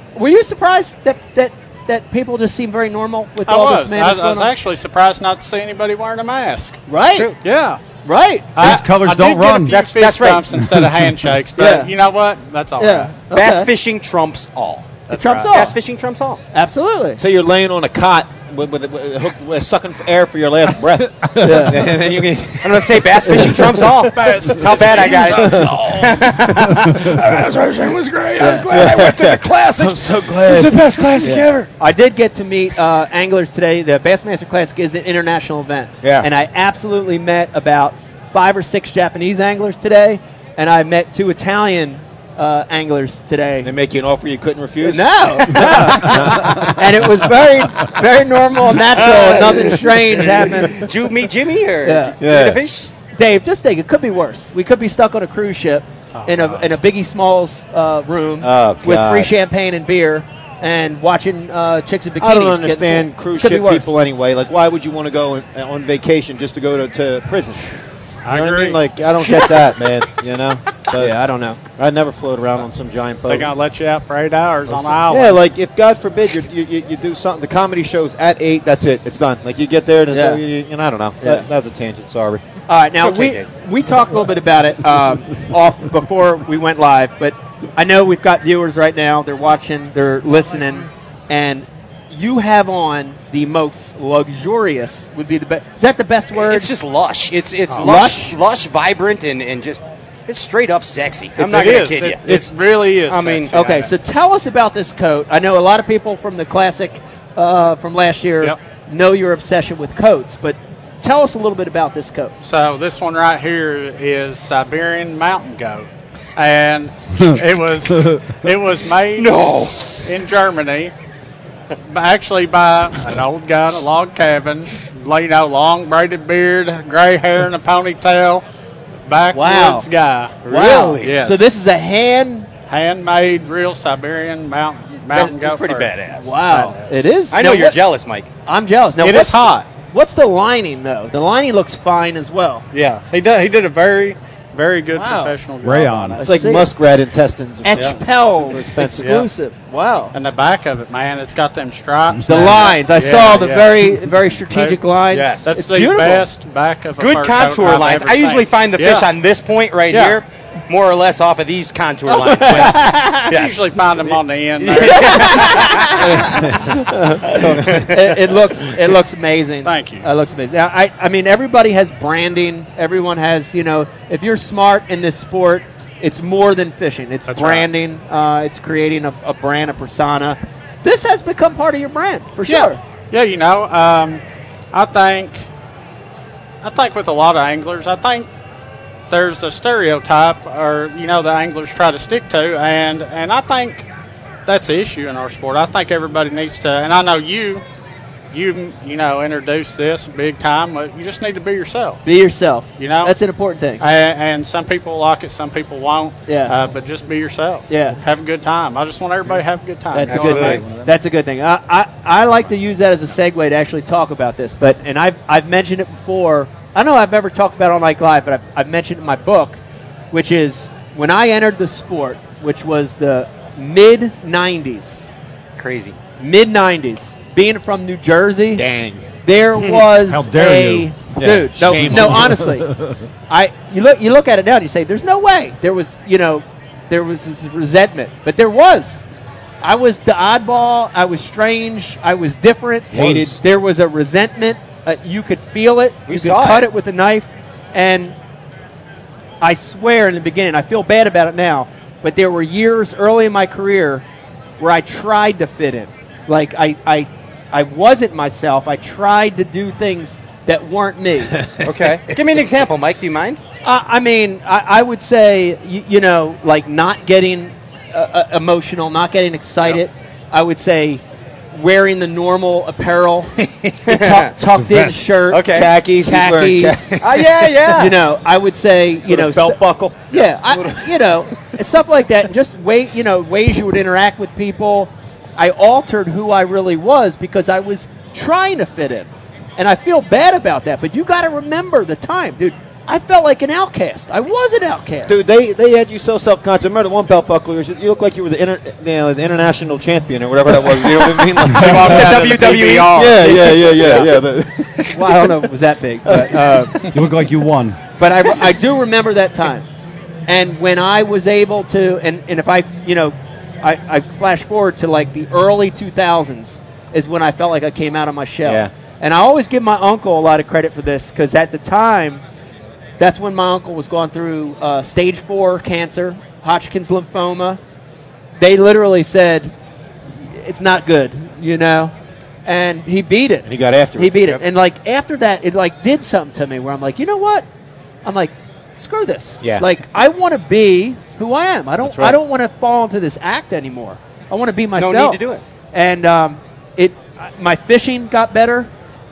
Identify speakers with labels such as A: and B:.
A: were you surprised that, that, that people just seemed very normal with
B: I
A: all
B: was.
A: this
B: I,
A: madness
B: was- I was
A: going on?
B: actually surprised not to see anybody wearing a mask.
A: Right,
B: Yeah.
A: right.
B: I-
C: colors
B: I
C: don't
B: did get a
C: run.
B: few
D: That's-
B: fist
D: that's right.
B: bumps instead of handshakes, but
A: Yeah.
B: you know what? That's all.
A: yeah.
B: right.
A: Okay.
D: Bass fishing trumps all.
A: It trumps all.
D: Bass fishing trumps all.
A: Absolutely.
E: So you're laying on a cot with, with, with, hooked, with sucking air for your last breath.
A: Yeah.
E: and then you can.
D: I'm gonna say bass fishing trumps all.
B: Bass
D: That's how bad I got it.
E: I went to the classic. I'm so glad.
A: I did get to meet uh, anglers today. The Bassmaster Classic is an international event.
E: Yeah.
A: And I absolutely met about five or six Japanese anglers today, and I met two Italian uh, anglers today.
E: They make you an offer you couldn't refuse.
A: No, no. and it was very, very normal and natural. Nothing strange happened.
D: Did you meet Jimmy or
A: Yeah.
D: Jimmy
E: Yeah.
D: the fish?
A: Dave, just think, it could be worse. We could be stuck on a cruise ship in a in a Biggie Smalls uh, room
E: Oh,
A: with
E: God.
A: free champagne and beer. And watching uh, chicks in bikinis.
E: I don't
A: getting-
E: understand cruise
A: could be
E: ship
A: worse.
E: people anyway. Like, why would you want to go on, on vacation just to go to, to prison? You know what I mean? Like, I don't get that, man. You know? But
A: Yeah, I don't know.
E: I'd never float around on some giant boat.
B: They're gonna let you out for eight hours on the
E: yeah,
B: island.
E: like if God forbid you're, you you you do something, the comedy show's at eight. That's it. It's done. Like you get there and, it's
A: Yeah.
E: oh, you- you- and I don't know.
A: Yeah.
E: That, that was a tangent. Sorry.
A: All right, now
D: It's okay,
A: we
D: Dave.
A: we talked a little bit about it um, off before we went live, but I know we've got viewers right now. They're watching, they're listening, and you have on the most luxurious would be the best. Is that the best word?
D: It's just lush. It's it's
A: Oh.
D: lush, lush, vibrant, and and just it's straight up sexy. I'm not
B: It
D: gonna
B: is.
D: kid
B: It-
D: you.
B: It really is.
D: I mean,
B: sexy.
A: okay. So tell us about this coat. I know a lot of people from the classic uh, from last year
B: Yep.
A: know your obsession with coats, but tell us a little bit about this coat.
B: So this one right here is Siberian mountain goat, and it was it was made
D: No.
B: in Germany, b- actually by an old guy in a log cabin, you know, long braided beard, gray hair and a ponytail, backwoods guy.
A: Wow.
B: Yes.
A: So this is a hand
B: handmade real Siberian mountain
D: That's,
B: mountain
D: that's
B: goat
D: pretty
B: fur.
D: badass.
A: Wow, it is.
D: I know
A: Now,
D: you're
A: what-
D: jealous, Mike.
A: I'm jealous. Now
D: It
A: what's
D: is hot.
A: What's the lining though? The lining looks fine as well.
B: Yeah, he did. He did a very, very good
A: Wow.
B: professional job
C: Rayon.
B: on it.
E: It's like
A: see.
E: muskrat intestines. Or something.
A: Etchpel
E: Super expensive.
A: exclusive. Wow.
B: And the back of it, man, it's got them stripes.
A: The
B: now.
A: lines. I
B: Yeah,
A: saw the
B: yeah.
A: very very strategic
B: Right.
A: lines.
D: Yes.
B: That's
A: it's
B: the
A: beautiful.
B: best back of a fur
D: Good
B: coat
D: contour
B: I've
D: lines.
B: ever
D: I usually
B: seen.
D: find the
B: Yeah.
D: fish on this point right
B: Yeah.
D: here, more or less off of these contour lines.
B: I
D: yes.
B: usually find them on the end. there.
A: it, it looks it looks amazing.
B: Thank you.
A: It looks amazing. Now, I I mean everybody has branding. Everyone has you know if you're smart in this sport, it's more than fishing. It's
B: That's right.
A: branding. Uh, it's creating a, a brand, a persona. This has become part of your brand for sure.
B: Yeah, you know, um, I think, I think with a lot of anglers, I think there's a stereotype, or you know, the anglers try to stick to, and and I think that's the issue in our sport. I think everybody needs to, and I know you, you you know, introduce this big time. But you just need to be yourself.
A: Be yourself.
B: You know?
A: that's an important thing.
B: And, and some people like it, some people won't.
A: Yeah.
B: Uh, but just be yourself.
A: Yeah.
B: Have a good time. I just want everybody to have a good time.
A: That's a
B: You know
A: good
B: what I mean?
A: thing. That's a good thing. I, I, I like to use that as a segue to actually talk about this, but and I've I've mentioned it before. I don't know if I've ever talked about it on Night Live, but I've, I've mentioned it in my book, which is when I entered the sport, which was the mid '90s,
D: Crazy.
A: mid '90s. Being from New Jersey,
E: Dang.
A: there was
C: How dare
A: a
C: you.
A: dude.
E: Yeah,
A: no,
E: shame
A: no,
E: on you.
A: honestly, I you look you look at it now and you say there's no way there was you know there was this resentment, but there was. I was the oddball. I was strange. I was different.
E: Hated.
A: There was a resentment. Uh, you could feel it.
D: We
A: you
D: saw
A: could cut
D: it.
A: it. with a knife, and I swear in the beginning, I feel bad about it now, but there were years early in my career where I tried to fit in. Like I, I, I wasn't myself. I tried to do things that weren't me.
D: Okay. Give me an example, Mike. Do you mind?
A: I, I mean, I, I would say, you, you know, like not getting uh, uh, emotional, not getting excited. I would say wearing the normal apparel, tuck, tucked in
C: Vest.
A: shirt,
D: Okay.
E: Khakis. she's wearing
A: khakis.
E: khakis.
D: Ah, yeah, yeah.
A: You know, I would say, you know,
E: belt
A: so-
E: buckle.
A: yeah, I, you know, stuff like that. Just wait, you know, ways you would interact with people. I altered who I really was because I was trying to fit in, and I feel bad about that. But you got to remember the time, dude. I felt like an outcast. I was an outcast.
E: Dude, they, they had you so self conscious. I remember the one belt buckle. You you look like you were the, inter, you know, the international champion or whatever that was. You know what I mean? Like,
D: Came off
E: yeah,
D: the WWE.
E: E? yeah, yeah, yeah, yeah, yeah. The-
A: well, I don't know if it was that big, but uh,
C: You look like you won.
A: but I, I do remember that time. And when I was able to, and, and if I, you know, I, I flash forward to like the early 2000s is when I felt like I came out of my shell.
E: Yeah.
A: And I always give my uncle a lot of credit for this because at the time, that's when my uncle was going through uh, stage four cancer, Hodgkin's lymphoma. They literally said, it's not good, you know? And he beat it.
E: And he got after it.
A: He beat it. And like after that, it like did something to me where I'm like, you know what? I'm like, screw this.
E: Yeah.
A: Like I want to be who I am. I don't.
E: That's right.
A: I don't want to fall into this act anymore. I want to be myself.
D: to do it.
A: And um, it, I- my fishing got better.